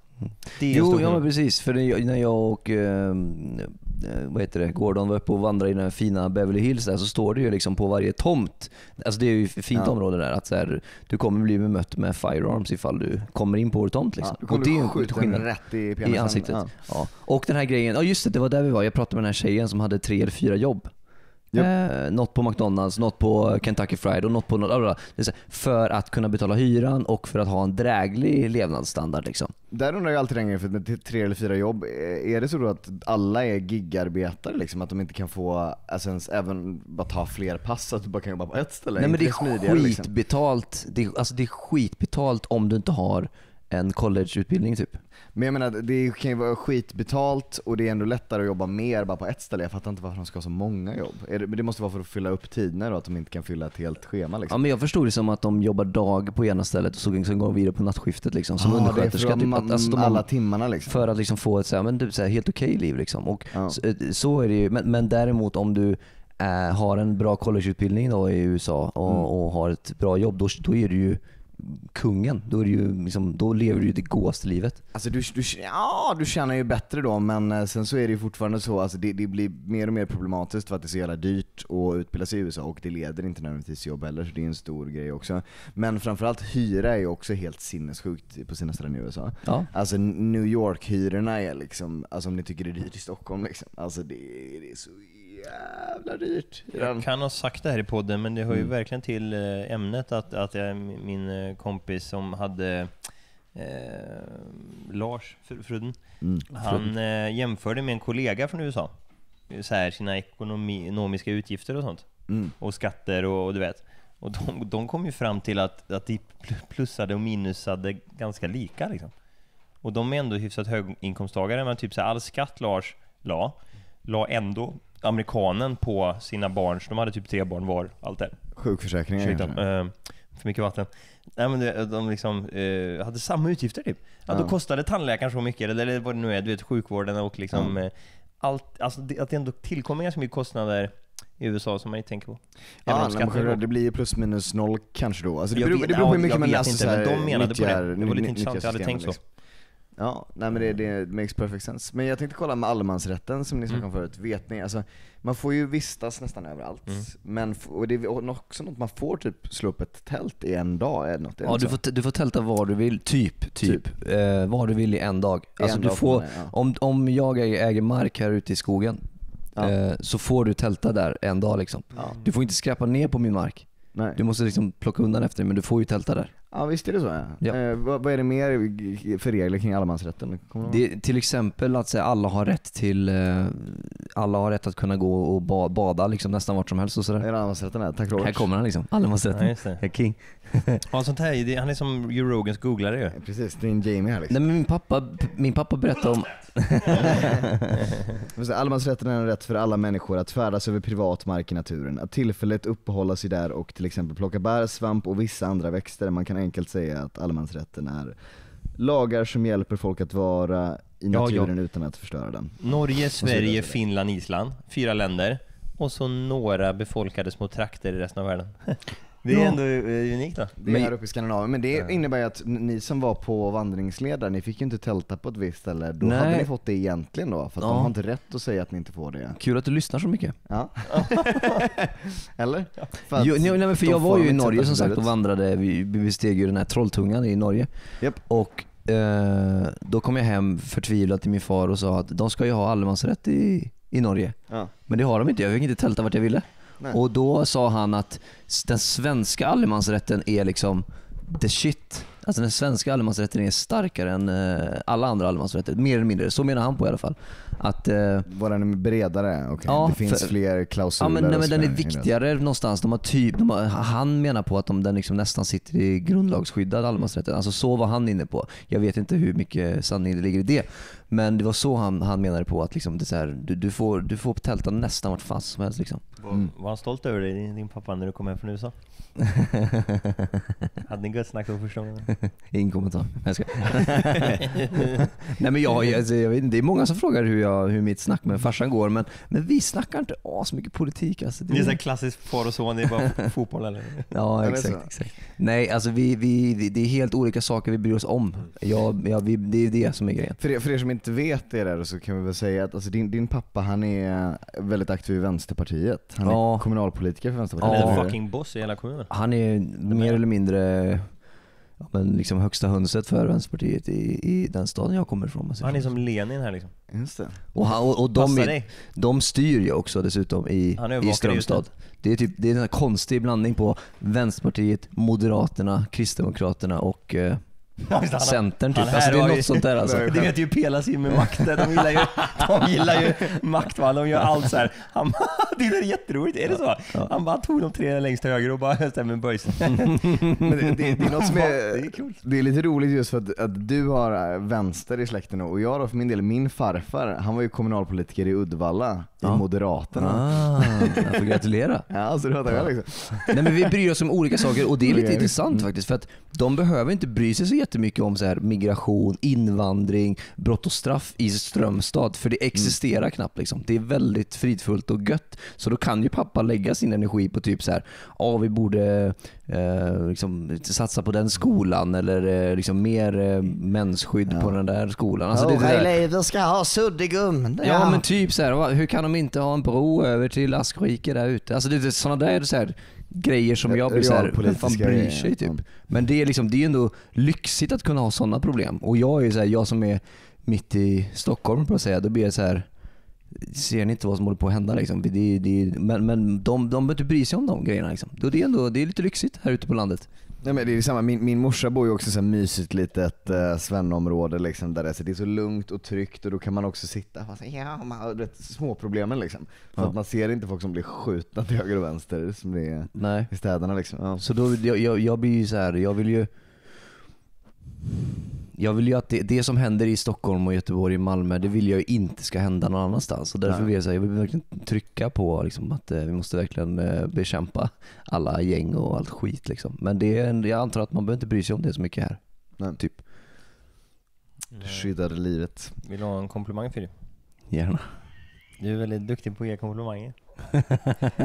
Jo, ja men precis. För när jag, och eh, eh, vad heter det, Gordon var uppe och vandrade i den fina Beverly Hills där, så står det ju liksom på varje tomt, alltså det är ju ett fint Ja. område där, att så här, du kommer bli bemött med firearms ifall du kommer in på vår tomt liksom. Ja, och det är ju skillnad. rätt i I ansiktet. Ja. Ja. Och den här grejen, ja just det, det var där vi var. Jag pratade med den här tjejen som hade tre eller fyra jobb. Japp. Eh, något på McDonalds, något på Kentucky Fried och något på något, bla, för att kunna betala hyran och för att ha en dräglig levnadsstandard. Liksom. Där undrar jag alltid längre, för med tre eller fyra jobb, eh, är det så då att alla är gigarbetare liksom? Att de inte kan få, alltså ens, även bara ta fler pass, att du bara kan jobba på ett ställe? Nej men det är liksom? skitbetalt. Det är, alltså det är skitbetalt om du inte har en collegeutbildning typ. Men jag menar, det kan ju vara skitbetalt och det är ändå lättare att jobba mer bara på ett ställe. Jag fattar inte varför de ska ha så många jobb. Det, men det måste vara för att fylla upp tiderna då, att de inte kan fylla ett helt schema Ja liksom. men jag förstod det som att de jobbar dag på ena stället och så sen går de vidare på nattskiftet liksom, som Ah, det undersköterska. Typ, att, alltså, de alla timmarna liksom. För att liksom få ett så här, men, du, så här, helt okej liv. Liksom. Och Ja. så, eh, så är det ju. Men, men däremot om du eh, har en bra collegeutbildning då i USA och, Mm. och har ett bra jobb, då, då är du ju kungen. Då, är du ju liksom, då lever du ju det godaste livet. Alltså du, du, ja, du tjänar ju bättre då men eh, sen så är det ju fortfarande så, alltså det, det blir mer och mer problematiskt för att det är så jävla dyrt att utbilda sig i USA och det leder inte nödvändigtvis till jobb heller så det är en stor grej också. Men framförallt hyra är ju också helt sinnessjukt på sina ställen i USA. Ja. Alltså New York-hyrorna är liksom, alltså om ni tycker det är dyrt i Stockholm liksom, alltså det, det är så jävla dyrt. Jag kan ha sagt det här i podden, men det hör ju Mm. verkligen till eh, ämnet att, att jag, min eh, kompis som hade eh, Lars Fr- Fruden, Mm. han eh, jämförde med en kollega från USA. Så här, sina ekonomi, ekonomiska utgifter och sånt. Mm. Och skatter och, och du vet. Och de, de kom ju fram till att, att de pl- plussade och minusade ganska lika liksom. Och de är ändå hyfsat höginkomsttagare, men typ så här, all skatt Lars la, la ändå amerikanen på sina barn, så de hade typ tre barn var, allt det. Sjukförsäkringen Ursäkta, eh, för mycket vatten. Nej men det, de liksom eh, hade samma utgifter typ. Ja, Då kostade tandläkaren så mycket, eller, vad det nu är, du vet sjukvården och liksom Ja. eh, allt, alltså det, att det ändå tillkommer ganska mycket kostnader i USA som man inte tänker på. Ja, nej, men det blir ju plus minus noll kanske då. Alltså det Jag beror, vet- det beror på hur mycket man alltså, inte, men de menade på det. Det var lite intressant, jag hade tänkt så. liksom. Ja, nej men det, det makes perfect sense. Men jag tänkte kolla med allemansrätten som ni snackade om förut. Vet ni, alltså, man får ju vistas nästan överallt. Mm. Men, och det är också något man får typ slå upp ett tält i en dag. Det något, Ja, du, får, du får tälta var du vill, typ. typ. Eh, var du vill i en dag. I Alltså, en du dag får, man, ja. om, om jag äger, äger mark här ute i skogen Ja. eh, så får du tälta där en dag. Liksom. Ja. Du får inte skräpa ner på min mark. Nej. Du måste liksom plocka undan efter dig, men du får ju tälta där. Ja visst är det så ja. Ja. Eh, vad, vad är det mer för regler kring allemansrätten? Det är till exempel att säga, alla har rätt till eh, alla har rätt att kunna gå och ba, bada liksom, nästan vart som helst och sådär. Är det allemansrätten här? Tack Robert. Här kommer han liksom, allemansrätten. Ja, är king. Ja, sånt här, det- han är som Joe Rogans googlare ju. Precis, det är en Jamie här liksom. Nej men min pappa, min pappa berättade om, Allemansrätten är en rätt för alla människor att färdas över privat mark i naturen, att tillfälligt uppehålla sig där och till exempel plocka bär, svamp och vissa andra växter. Man kan enkelt säga att allemansrätten är lagar som hjälper folk att vara i Ja, naturen utan att förstöra den. Norge. Sverige, Finland, Island. Fyra länder. Och så några befolkade små trakter i resten av världen. Det är Ja. ändå eh, unikt då. Det är Men- här uppe i Skandinavien, men det innebär ju att ni som var på vandringsled där, ni fick ju inte tälta på ett visst ställe. Då Nej. hade ni fått det egentligen då, för att Ja. de har inte rätt att säga att ni inte får det. kul att du lyssnar så mycket. Ja. Eller? För Jo, nej, nej, men för jag var ju i Norge som sagt och vandrade, vi, vi besteg ju den här Trolltungan i Norge. Japp. Och eh, då kom jag hem förtvivlad till min far och sa att de ska ju ha allemansrätt i, i Norge. Ja. Men det har de inte, jag fick inte tälta vart jag ville. Nej. Och då sa han att den svenska allemansrätten är liksom the shit. Alltså den svenska allemansrätten är starkare än eh, alla andra allemansrätter, mer eller mindre. Så menar han på i alla fall. Att, eh, Var den bredare? Okej, Ja, det finns för- fler ja, klausuler men, nej, men den är viktigare någonstans. De har typ, de har, han menar på att de, den liksom nästan sitter i grundlagsskyddad allemansrätten. Alltså så var han inne på. Jag vet inte hur mycket sanning det ligger i det. Men det var så han, han menade på att liksom det är så här, du, du, får, du får tälta nästan vart fast som helst. Liksom. Var, var han stolt över dig, din, din pappa, när du kom hem från USA? Hade ni gött snack då första gången? Ingen kommentar. Jag ska. Nej men jag, alltså, jag vet det är många som frågar hur, jag, hur mitt snack med farsan går men, men vi snackar inte as mycket politik alltså. Det är så här klassiskt far och son, det är bara fotboll eller? Ja exakt, exakt. Nej alltså vi, vi, vi, det är helt olika saker vi bryr oss om. Jag, jag, vi, det är det som är grejen. För er, för er som inte vet det där så kan vi väl säga att alltså, din, din pappa han är väldigt aktiv i Vänsterpartiet. Han är Ja. kommunalpolitiker för Han Vänsterpartiet. är Ja. the fucking boss i hela kommunen. Han är mer eller mindre ja, men liksom högsta hönset för Vänsterpartiet i, i den staden jag kommer ifrån. om man säger Han är så. som Lenin här liksom. Just det. och, han, och, och de, Passa är, dig. de styr ju också dessutom i, Han övervakar i Strömstad. Det är, typ, det är en sån här konstig blandning på Vänsterpartiet, Moderaterna, Kristdemokraterna och eh, Ja, Centern typ. Alltså, det är något ju- sånt där alltså. Det vet ju Pelas in med makten, de gillar ju, de gillar ju makt va, de gör allt så här. Han, det är jätteroligt, är det så? Han bara tog de tre längst höger och bara stämmer böjs. Det, det, det är något som Det är, är kul. det är lite roligt just för att, att du har äh, vänster i släkten och jag då för min del, min farfar, han var ju kommunalpolitiker i Uddevalla, i Moderaterna. Ah, jag får gratulera. Ja, så du fattar jag liksom. Nej men vi bryr oss om olika saker och det är lite intressant faktiskt för att de behöver inte bry sig så jättemycket om så här migration, invandring, brott och straff i Strömstad för det existerar knappt liksom. Det är väldigt fridfullt och gött. Så då kan ju pappa lägga sin energi på typ så här, ja vi borde eh, liksom, satsa på den skolan eller eh, liksom mer eh, mensskydd på den där skolan. Alltså, det där. elever ska ha suddgum. Ja, men typ så här, hur kan de inte ha en bro över till Askrike där ute? Alltså det är sådana där så här, grejer som jag blir så här, vem fan bryr sig typ? ja. Men det är liksom, det är ändå lyxigt att kunna ha sådana problem. Och jag är så här, jag som är mitt i Stockholm på att säga, då blir jag så här Ser ni inte vad som håller på att hända liksom? Det, det, men men de, de behöver inte bry sig om de grejerna liksom. Det är ändå det är lite lyxigt här ute på landet. Nej, men det är samma, min, min morsa bor ju också i här mysigt litet uh, svennområde liksom, där det så, det är så lugnt och tryggt och då kan man också sitta och säga ja, man, vet, små problemen liksom. För Ja. att man ser inte folk som blir skjutna till höger och vänster som det är Nej. i städerna liksom. Ja. Så då, jag, jag, jag blir ju så här, jag vill ju jag vill ju att det, det som händer i Stockholm och Göteborg och Malmö, det vill jag ju inte ska hända någon annanstans. Och därför Nej. vill jag, säga, jag vill verkligen trycka på liksom, att eh, vi måste verkligen eh, bekämpa alla gäng och allt skit. Liksom. Men det är, en- jag antar att man behöver inte bry sig om det så mycket här. Nej. Typ. Skyddade livet. Vill du ha en komplimang för det? Gärna. Du är väldigt duktig på att ge komplimanger.